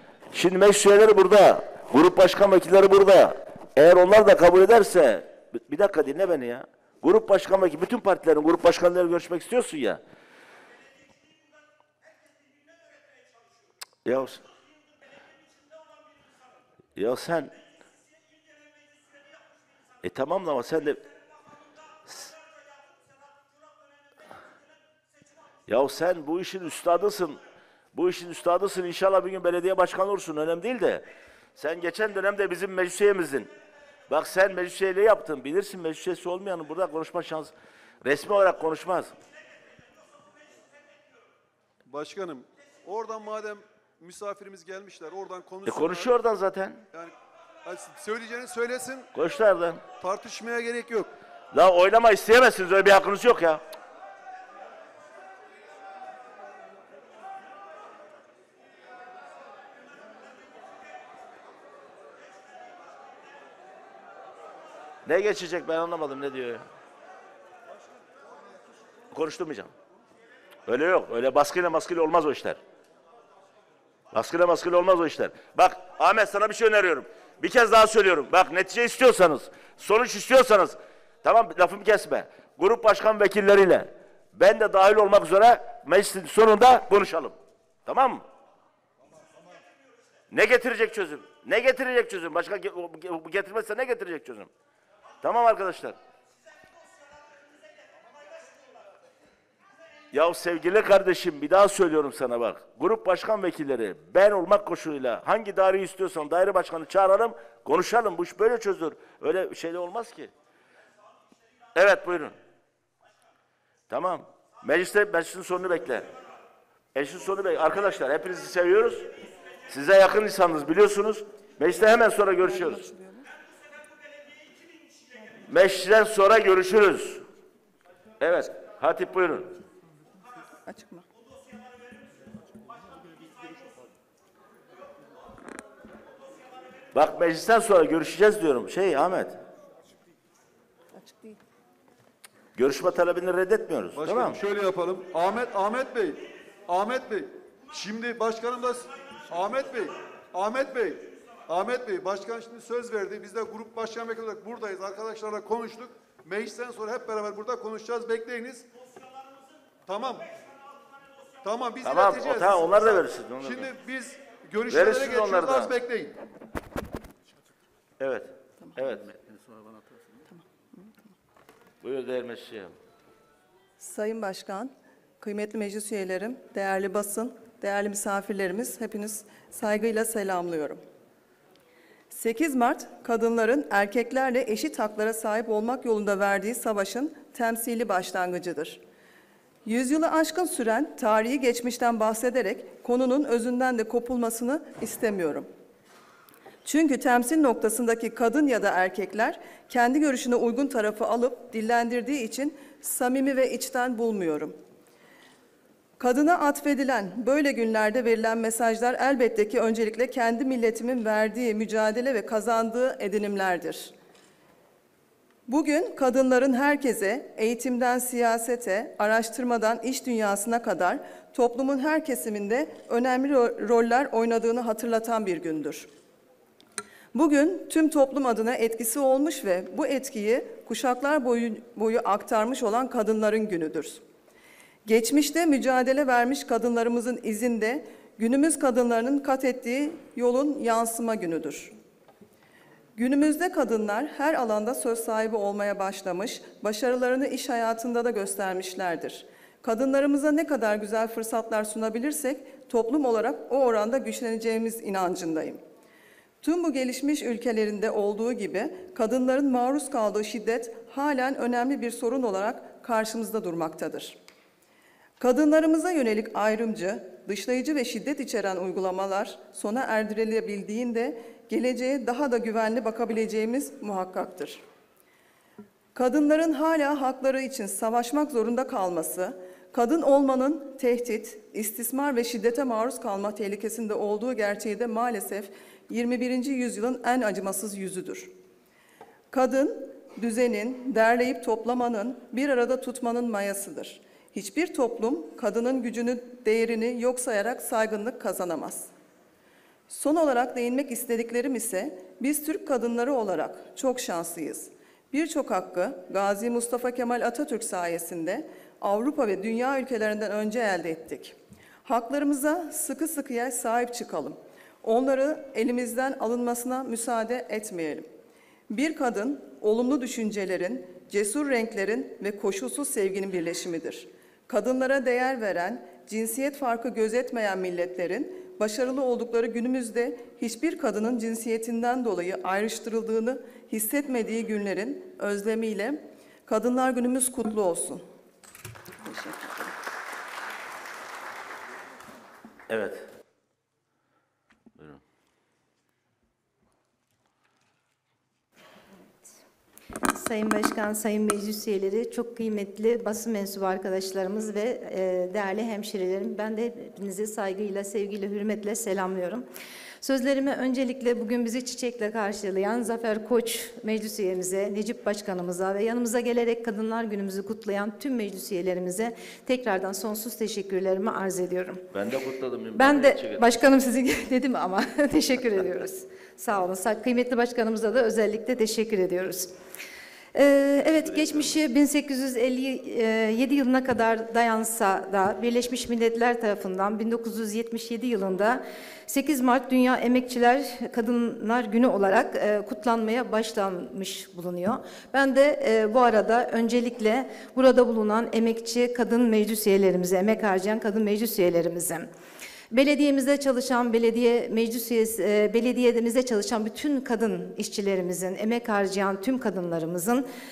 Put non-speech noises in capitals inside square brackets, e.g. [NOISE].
Şimdi meclis üyeleri burada. Grup başkan vekilleri burada. Eğer onlar da kabul ederse bir- dakika dinle beni ya. Grup başkan vekili bütün partilerin grup başkanları görüşmek istiyorsun ya. Ya, ya sen e tamam ama sen de Ya sen bu işin üstadısın. Bu işin üstadısın. İnşallah bir gün belediye başkanı olursun. Önemli değil de. Sen geçen dönemde bizim meclis üyemizdin. Bak sen meclis üyeliği yaptın. Bilirsin meclis üyesi olmayanın burada konuşma şans. Resmi olarak konuşmaz. Başkanım, oradan madem misafirimiz gelmişler, oradan E konuşsunlar. konuşuyor oradan zaten. Yani hani söyleyeceğini söylesin, Konuştu oradan. tartışmaya gerek yok. La oylama isteyemezsiniz. Öyle bir hakkınız yok ya. Ne geçecek ben anlamadım ne diyor ya. Konuşturmayacağım. Öyle yok. Öyle baskıyla maskıyla olmaz o işler. Baskıyla maskıyla olmaz o işler. Bak Ahmet sana bir şey öneriyorum. Bir kez daha söylüyorum. Bak netice istiyorsanız, sonuç istiyorsanız tamam lafımı kesme. Grup başkan vekilleriyle ben de dahil olmak üzere meclisin sonunda konuşalım. Tamam mı? Ne getirecek çözüm? Ne getirecek çözüm? Başka getirmezse ne getirecek çözüm? Tamam arkadaşlar. Ya sevgili kardeşim bir daha söylüyorum sana bak. Grup başkan vekilleri ben olmak koşuluyla hangi daireyi istiyorsan daire başkanı çağıralım konuşalım. Bu iş böyle çözülür. Öyle şeyde olmaz ki. Evet buyurun. Tamam. Mecliste meclisin sonunu bekle. Meclisin sonunu bekle. Arkadaşlar hepinizi seviyoruz. Size yakın insanınız biliyorsunuz. Mecliste hemen sonra görüşüyoruz. Meclisten sonra görüşürüz. Evet. Hatip buyurun. Açık mı? Bak meclisten sonra görüşeceğiz diyorum. Şey Ahmet. Açık değil. Görüşme talebini reddetmiyoruz. Başkanım tamam mı? şöyle yapalım. Ahmet, Ahmet Bey, Ahmet Bey. Şimdi başkanım da, Ahmet Bey, Ahmet Bey, Ahmet Bey, başkan şimdi söz verdi. Biz de grup başkan vekili olarak buradayız. Arkadaşlarla konuştuk. Meclisten sonra hep beraber burada konuşacağız. Bekleyiniz. Tamam. Tamam biz Tamam, ileteceğiz. o- tamam, onları da verirsiniz, da. Şimdi biz görüşmelere geçiyoruz. da. Az bekleyin. Evet. Evet. Buyur değerli meclis üyem. Sayın Başkan, kıymetli meclis üyelerim, değerli basın, değerli misafirlerimiz hepiniz saygıyla selamlıyorum. 8 Mart, kadınların erkeklerle eşit haklara sahip olmak yolunda verdiği savaşın temsili başlangıcıdır. Yüzyılı aşkın süren tarihi geçmişten bahsederek konunun özünden de kopulmasını istemiyorum. Çünkü temsil noktasındaki kadın ya da erkekler kendi görüşüne uygun tarafı alıp dillendirdiği için samimi ve içten bulmuyorum. Kadına atfedilen böyle günlerde verilen mesajlar elbette ki öncelikle kendi milletimin verdiği mücadele ve kazandığı edinimlerdir. Bugün kadınların herkese, eğitimden siyasete, araştırmadan iş dünyasına kadar toplumun her kesiminde önemli ro- roller oynadığını hatırlatan bir gündür. Bugün tüm toplum adına etkisi olmuş ve bu etkiyi kuşaklar boyu, boyu aktarmış olan kadınların günüdür. Geçmişte mücadele vermiş kadınlarımızın izinde günümüz kadınlarının kat ettiği yolun yansıma günüdür. Günümüzde kadınlar her alanda söz sahibi olmaya başlamış, başarılarını iş hayatında da göstermişlerdir. Kadınlarımıza ne kadar güzel fırsatlar sunabilirsek toplum olarak o oranda güçleneceğimiz inancındayım. Tüm bu gelişmiş ülkelerinde olduğu gibi kadınların maruz kaldığı şiddet halen önemli bir sorun olarak karşımızda durmaktadır. Kadınlarımıza yönelik ayrımcı, dışlayıcı ve şiddet içeren uygulamalar sona erdirilebildiğinde geleceğe daha da güvenli bakabileceğimiz muhakkaktır. Kadınların hala hakları için savaşmak zorunda kalması, kadın olmanın tehdit, istismar ve şiddete maruz kalma tehlikesinde olduğu gerçeği de maalesef 21. yüzyılın en acımasız yüzüdür. Kadın, düzenin, derleyip toplamanın, bir arada tutmanın mayasıdır. Hiçbir toplum kadının gücünü, değerini yok sayarak saygınlık kazanamaz. Son olarak değinmek istediklerim ise biz Türk kadınları olarak çok şanslıyız. Birçok hakkı Gazi Mustafa Kemal Atatürk sayesinde Avrupa ve dünya ülkelerinden önce elde ettik. Haklarımıza sıkı sıkıya sahip çıkalım. Onları elimizden alınmasına müsaade etmeyelim. Bir kadın, olumlu düşüncelerin, cesur renklerin ve koşulsuz sevginin birleşimidir. Kadınlara değer veren, cinsiyet farkı gözetmeyen milletlerin başarılı oldukları günümüzde hiçbir kadının cinsiyetinden dolayı ayrıştırıldığını hissetmediği günlerin özlemiyle Kadınlar Günümüz kutlu olsun. Evet. Buyurun. Sayın Başkan, Sayın Meclis Üyeleri, çok kıymetli basın mensubu arkadaşlarımız ve e, değerli hemşirelerim, ben de hepinizi saygıyla, sevgiyle, hürmetle selamlıyorum. Sözlerime öncelikle bugün bizi çiçekle karşılayan Zafer Koç meclis üyemize, Necip Başkanımıza ve yanımıza gelerek Kadınlar Günümüzü kutlayan tüm meclis üyelerimize tekrardan sonsuz teşekkürlerimi arz ediyorum. Ben de kutladım. Ben de başkanım sizi [LAUGHS] dedim ama [LAUGHS] teşekkür ediyoruz. Sağ olun. Kıymetli başkanımıza da özellikle teşekkür ediyoruz. Ee, evet geçmişi 1857 yılına kadar dayansa da Birleşmiş Milletler tarafından 1977 yılında 8 Mart Dünya Emekçiler Kadınlar Günü olarak e, kutlanmaya başlanmış bulunuyor. Ben de e, bu arada öncelikle burada bulunan emekçi kadın meclis üyelerimize, emek harcayan kadın meclis üyelerimize, Belediyemizde çalışan, belediye meclis üyesi, e, belediyemizde çalışan bütün kadın işçilerimizin, emek harcayan tüm kadınlarımızın